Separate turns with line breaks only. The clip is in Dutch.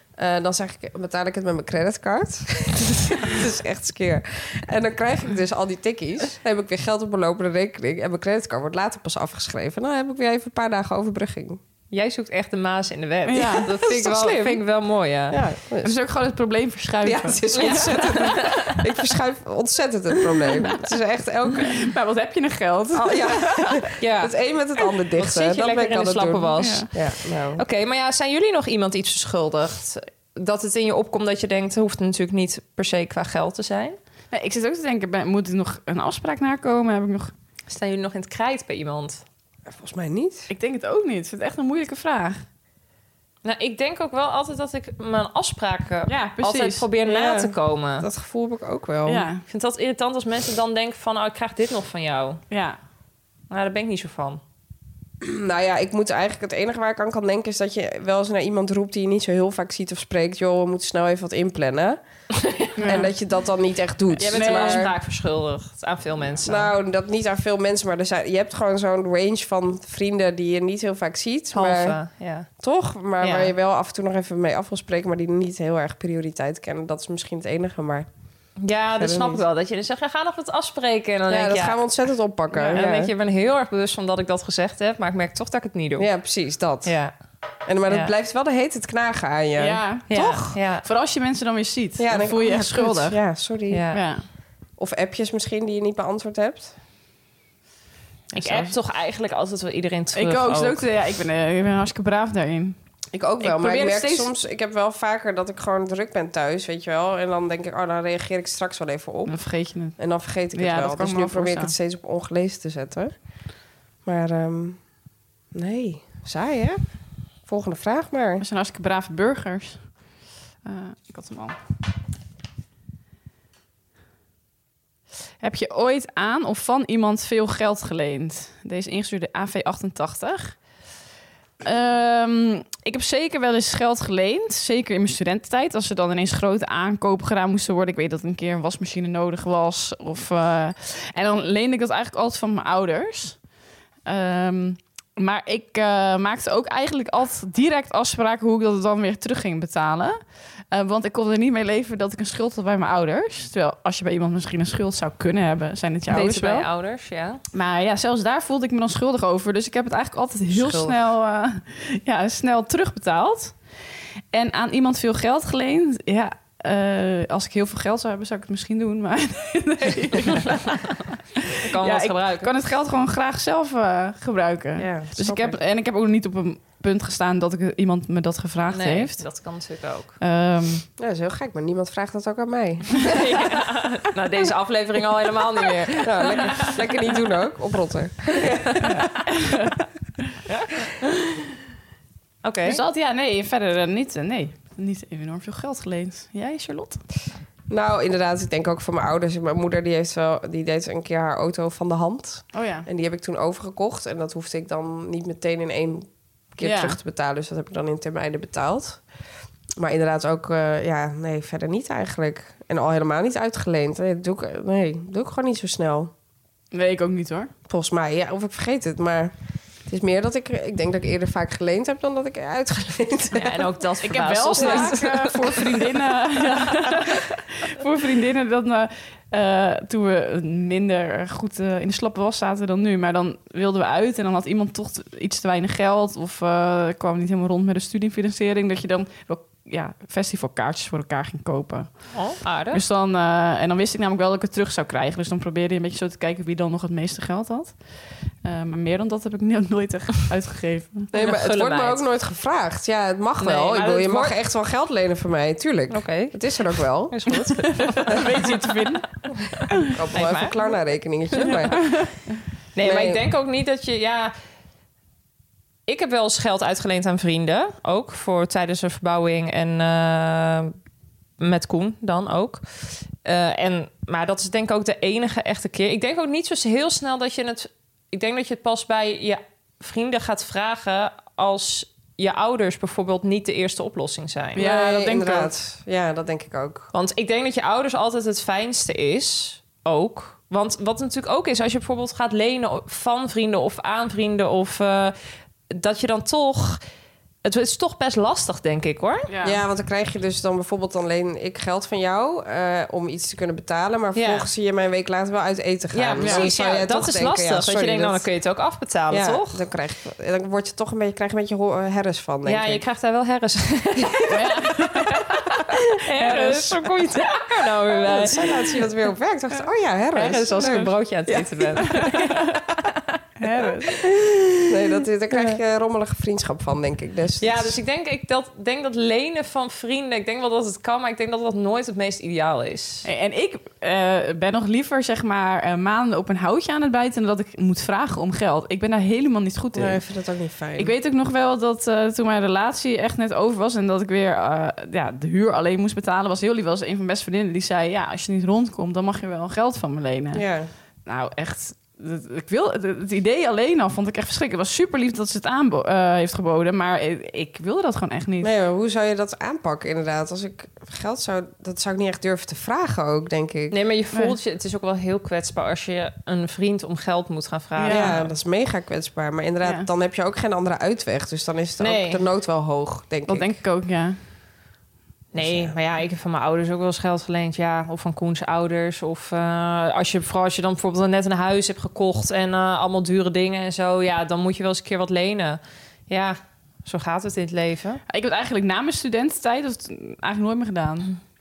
Eh, dan zeg ik, betaal ik het met mijn creditcard. Dus dat is echt skeer. En dan krijg ik dus al die tikkies. Dan heb ik weer Nou, geld op mijn lopende rekening. En mijn creditcard wordt later pas afgeschreven. En dan heb ik weer even een paar dagen overbrugging.
Jij zoekt echt de maas in de wet.
Ja,
dat vind, ik
toch
wel,
slim?
vind ik wel mooi, ja.
Ja,
Het Nou, is ook gewoon het probleem
ja
verschuiven.
het is ontzettend. Ik verschuif ontzettend het probleem. Het is echt elke.
Maar wat heb je nog geld?
Oh, ja.
Ja.
Het een met het ander dicht.
Wat zit je
hè.
lekker
ben ik
in
aan
de
het
slappe
doen.
was.
Ja, nou.
Oké, maar ja, zijn jullie nog iemand iets verschuldigd? Dat het in je opkomt dat je denkt, hoeft het natuurlijk niet per se qua geld te zijn.
Nee, ik zit ook te denken, ben- moet er nog een afspraak nakomen? Heb ik, nog...
Staan jullie nog in het krijt bij iemand?
Volgens mij niet.
ik denk het ook niet. Ik vind het echt een moeilijke vraag.
Nou, ik denk ook wel altijd dat ik mijn afspraken
Ja, precies.
altijd probeer na
Ja.
te komen.
Dat gevoel heb ik ook wel.
Ja,
Ik vind dat irritant als mensen dan denken van... oh, ik krijg dit nog van jou.
ja.
Nou, daar ben ik niet zo van.
Nou ja, ik moet eigenlijk het enige waar ik aan kan denken is dat je wel eens naar iemand roept die je niet zo heel vaak ziet of spreekt. Joh, we moeten snel even wat inplannen. En dat je dat dan niet echt doet.
Jij bent
Maar-
een afspraak verschuldigd aan veel mensen.
Nou, dat niet aan veel mensen, maar er zijn, je hebt gewoon zo'n range van vrienden die je niet heel vaak ziet.
Halve,
Maar,
ja.
toch? Maar
Ja.
waar je wel af en toe nog even mee af wil spreken, maar die niet heel erg prioriteit kennen. Dat is misschien het enige. Maar
Ja, dat
Verder
snap
niet.
ik wel. Dat je dan zegt, ja, ga nog wat afspreken. En dan
ja,
denk
dat
je, ja.
gaan we ontzettend oppakken.
Ja, en
Ja,
dan
ja.
denk je, ik ben heel erg bewust van dat ik dat gezegd heb... maar ik merk toch dat ik het niet doe.
precies dat.
Ja.
En, maar dat
Ja.
blijft wel de heet het knagen aan je.
ja.
Toch? Ja.
Vooral als je mensen dan weer ziet,
Ja,
dan
denk
voel je
ik,
je
oh,
echt
kut.
schuldig.
Ja, sorry.
Ja.
Ja.
Of appjes misschien die je niet beantwoord hebt.
Ik heb toch eigenlijk altijd wel iedereen terug.
Ik ook. Ook. Ja, ik, ben, eh, ik ben hartstikke braaf daarin.
Ik ook wel,
Ik
maar ik
probeer
merk
steeds-
soms... Ik heb wel vaker dat ik gewoon druk ben thuis, weet je wel. En dan denk ik, oh, dan reageer ik straks wel even op.
Dan vergeet je het.
En dan vergeet ik het
Ja, dat
wel.
kan
Dus
ik
nu
me
probeer
wel
ik het steeds op ongelezen te zetten. Maar ehm, nee, saai hè? Volgende vraag maar.
We zijn hartstikke brave burgers. Eh, ik had hem al. Heb je ooit aan of van iemand veel geld geleend? Deze ingestuurde AV88. Ehm, ik heb zeker wel eens geld geleend. Zeker in mijn studententijd. Als er dan ineens grote aankopen gedaan moesten worden. Ik weet dat een keer een wasmachine nodig was. Of, eh, en dan leende ik dat eigenlijk altijd van mijn ouders. Ehm, maar ik eh, maakte ook eigenlijk altijd direct afspraken hoe ik dat dan weer terug ging betalen. Eh, want ik kon er niet mee leven dat ik een schuld had bij mijn ouders. Terwijl als je bij iemand misschien een schuld zou kunnen hebben, zijn het je ouders
Beter bij
wel.
je ouders, ja.
Maar ja, zelfs daar voelde ik me dan schuldig over. Dus ik heb het eigenlijk altijd heel
Schuldig.
snel, eh, ja, snel terugbetaald. En aan iemand veel geld geleend. Ja, eh, als ik heel veel geld zou hebben, zou ik het misschien doen. Maar nee.
Ik kan
Ja,
wat
ik
gebruiken.
kan het geld gewoon graag zelf eh, gebruiken.
Ja,
dus
snap
ik heb, en ik heb ook niet op een punt gestaan dat ik, iemand me dat gevraagd
nee,
heeft.
dat kan natuurlijk ook.
Ehm,
Ja, dat is heel gek, maar niemand vraagt dat ook aan mij.
Nou, deze aflevering al helemaal niet meer.
Ja, lekker, lekker niet doen ook, oprotten.
Oké.
Dus dat, ja, nee, verder eh, niet. eh, nee, niet enorm veel geld geleend. Jij, Charlotte?
Nou, inderdaad, ik denk ook van mijn ouders. Mijn moeder die heeft wel, die deed een keer haar auto van de hand.
Oh ja.
En die heb ik toen overgekocht. En dat hoefde ik dan niet meteen in één keer
Ja.
terug te betalen. Dus dat heb ik dan in termijnen betaald. Maar inderdaad ook, eh, ja, nee, verder niet eigenlijk. En al helemaal niet uitgeleend. Nee, dat doe ik, nee, dat doe ik gewoon niet zo snel.
Weet ik ook niet hoor.
Volgens mij, ja, of ik vergeet het. Maar het is meer dat ik, ik denk dat ik eerder vaak geleend heb dan dat ik uitgeleend heb.
Ja, en ook dat
Ik heb wel
ons niet.
vaak eh, voor vriendinnen... voor vriendinnen dat eh, eh, toen we minder goed eh, in de slappe was zaten dan nu. Maar dan wilden we uit en dan had iemand toch te- iets te weinig geld... of eh, kwam niet helemaal rond met de studiefinanciering... dat je dan wel ja, festivalkaartjes voor elkaar ging kopen.
Oh, aardig.
Dus dan, eh, en dan wist ik namelijk wel dat ik het terug zou krijgen. Dus dan probeerde je een beetje zo te kijken wie dan nog het meeste geld had. Eh, maar meer dan dat heb ik no- nooit echt uitgegeven.
Nee, maar het
gulle
wordt me
meid.
ook nooit gevraagd. Ja, het mag
Nee,
wel.
maar
Ik bedoel,
het
je mag
wordt-
echt wel geld lenen van mij, tuurlijk.
Oké,
Het is er ook wel.
is goed.
Weet je het te vinden?
Ik koop wel
Nee,
even
maar-
een Klarna-rekeningetje. Maar...
Nee, maar
Nee.
ik denk ook niet dat je... Ja, ik heb wel eens geld uitgeleend aan vrienden. Ook voor tijdens een verbouwing en eh, met Koen dan ook. Eh, en, maar dat is denk ik ook de enige echte keer. Ik denk ook niet zo heel snel dat je het... Ik denk dat je het pas bij je vrienden gaat vragen... als je ouders bijvoorbeeld niet de eerste oplossing zijn.
Ja, dat
Nee,
denk ik
inderdaad. Ja, dat denk ik ook.
Want ik denk dat je ouders altijd het fijnste is, ook. Want wat natuurlijk ook is, als je bijvoorbeeld gaat lenen van vrienden of aan vrienden... of eh, dat je dan toch Het is toch best lastig, denk ik hoor.
Ja. want dan krijg je dus dan bijvoorbeeld dan leen ik geld van jou eh, om iets te kunnen betalen. Maar vervolgens zie je mij een week later wel uit eten gaan.
Ja,
Dus dan
precies.
zou
Ja,
jij
dat
toch
is
denken,
lastig.
ja,
dat
sorry,
je denkt, nou, dan
dat-
kun je het ook afbetalen,
ja,
toch?
Dan krijg, je- dan word je toch een beetje, krijg je een beetje ho- eh, herres van, denk
Ja, je
ik.
krijgt daar wel herres. herres, hoe kom je daar nou weer
Ja,
bij?
Oh, dat zei laatst iemand weer op werk. Ik dacht, oh ja, herres.
Herres als ik
Leuk.
een broodje aan het eten ben.
Nee, dat, daar krijg je rommelige vriendschap van, denk ik. Dus,
Ja, dus ik denk, ik dat, denk dat lenen van vrienden... Ik denk wel dat het kan, maar ik denk dat dat nooit het meest ideaal is.
Hey, En ik eh, ben nog liever zeg maar eh, maanden op een houtje aan het bijten... dan dat ik moet vragen om geld. Ik ben daar helemaal niet goed in.
Nee, ik vind dat ook niet fijn.
Ik weet ook nog wel dat eh, toen mijn relatie echt net over was... en dat ik weer eh, ja, de huur alleen moest betalen... was heel lief, was een van mijn beste vriendinnen die zei... ja, als je niet rondkomt, dan mag je wel geld van me lenen.
Ja.
Nou, echt... dat- Ik wil, het- het idee alleen al vond ik echt verschrikkelijk. Het was super lief dat ze het aan heeft geboden, maar ik, ik wilde dat gewoon echt niet.
Nee, maar hoe zou je dat aanpakken inderdaad? Als ik geld zou... Dat zou ik niet echt durven te vragen ook, denk ik.
Nee, maar je voelt je... Het is ook wel heel kwetsbaar als je een vriend om geld moet gaan vragen.
Ja, dat is mega kwetsbaar. Maar inderdaad,
Ja.
dan heb je ook geen andere uitweg. Dus dan is het
Nee.
ook de nood wel hoog, denk
Dat
ik.
denk ik ook, ja.
Nee, maar ja, ik heb van mijn ouders ook wel eens geld geleend. Ja, of van Koens ouders. Of eh, als je, vooral als je dan bijvoorbeeld net een huis hebt gekocht... en eh, allemaal dure dingen en zo... ja, dan moet je wel eens een keer wat lenen. Ja, zo gaat het in het leven.
Ik heb het eigenlijk na mijn studententijd dat eigenlijk nooit meer gedaan.